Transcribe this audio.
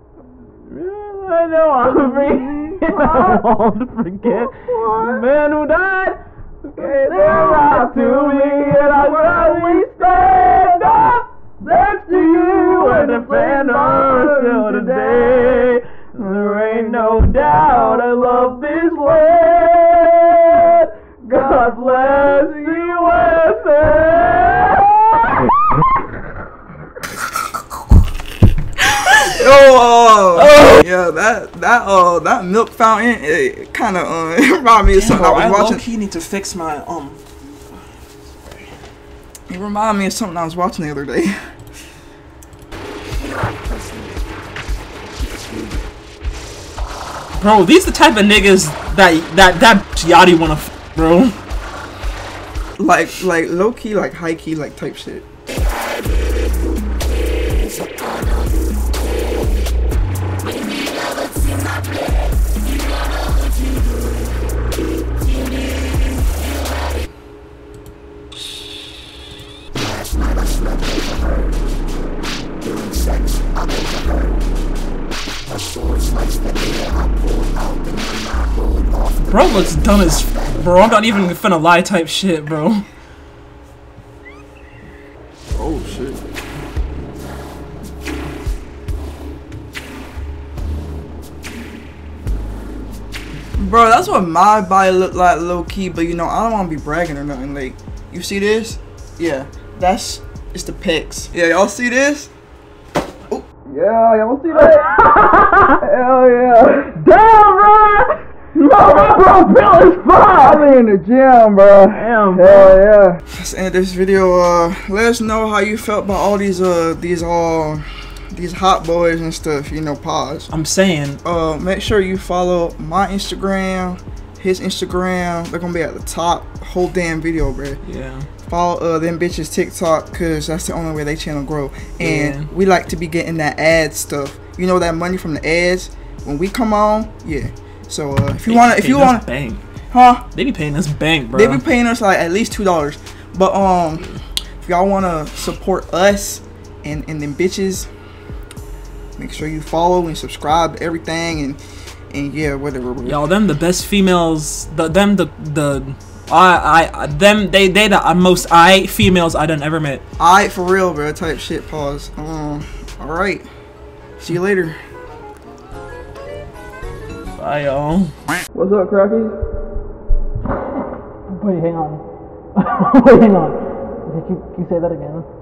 I know I'm free. I won't forget the man who died. Gave their life to me, and I gladly stand up next to you and defend her still today. There ain't no doubt I love this land. God bless the USA. Oh, oh, oh. oh yeah, that that uh that milk fountain it kind of uh it reminded me of something I was watching. I need to fix my um. It reminded me of something I was watching the other day. Bro, these the type of niggas that that that Yachty wanna, f- bro. Like like low key, like high key, like type shit. Bro looks dumb as bro. I'm not even finna lie type shit, bro. Oh shit. Bro, that's what my body look like low key, but you know, I don't wanna be bragging or nothing. Like, you see this? Yeah, that's it's the pecs. Yeah, y'all see this? Oh, yeah, y'all see that? Hell yeah. Damn, bro. No, bro, Bill is fine. I'm in the gym, bro. Damn, Hell yeah. Let's end this video. Uh, let us know how you felt about all these uh these all these hot boys and stuff. You know, pause. I'm saying, Uh, make sure you follow my Instagram, his Instagram. They're gonna be at the top. Whole damn video, bro. yeah. Follow uh them bitches TikTok, cause that's the only way they channel grow. And Yeah. we like to be getting that ad stuff. You know that money from the ads. When we come on, yeah. So uh, if you wanna, if you wanna, bank, huh? they be paying us bank, bro. They be paying us like at least two dollars. But um, if y'all wanna support us and and them bitches, make sure you follow and subscribe to everything and and yeah, whatever. bro. Y'all, them the best females. The them the the. I I them they they the most I females I done ever met. I for real, bro. Type shit. Pause. Um. All right. See you later. Bye, y'all. What's up, crackies? Wait, hang on. Wait, hang on. Did you, can you say that again?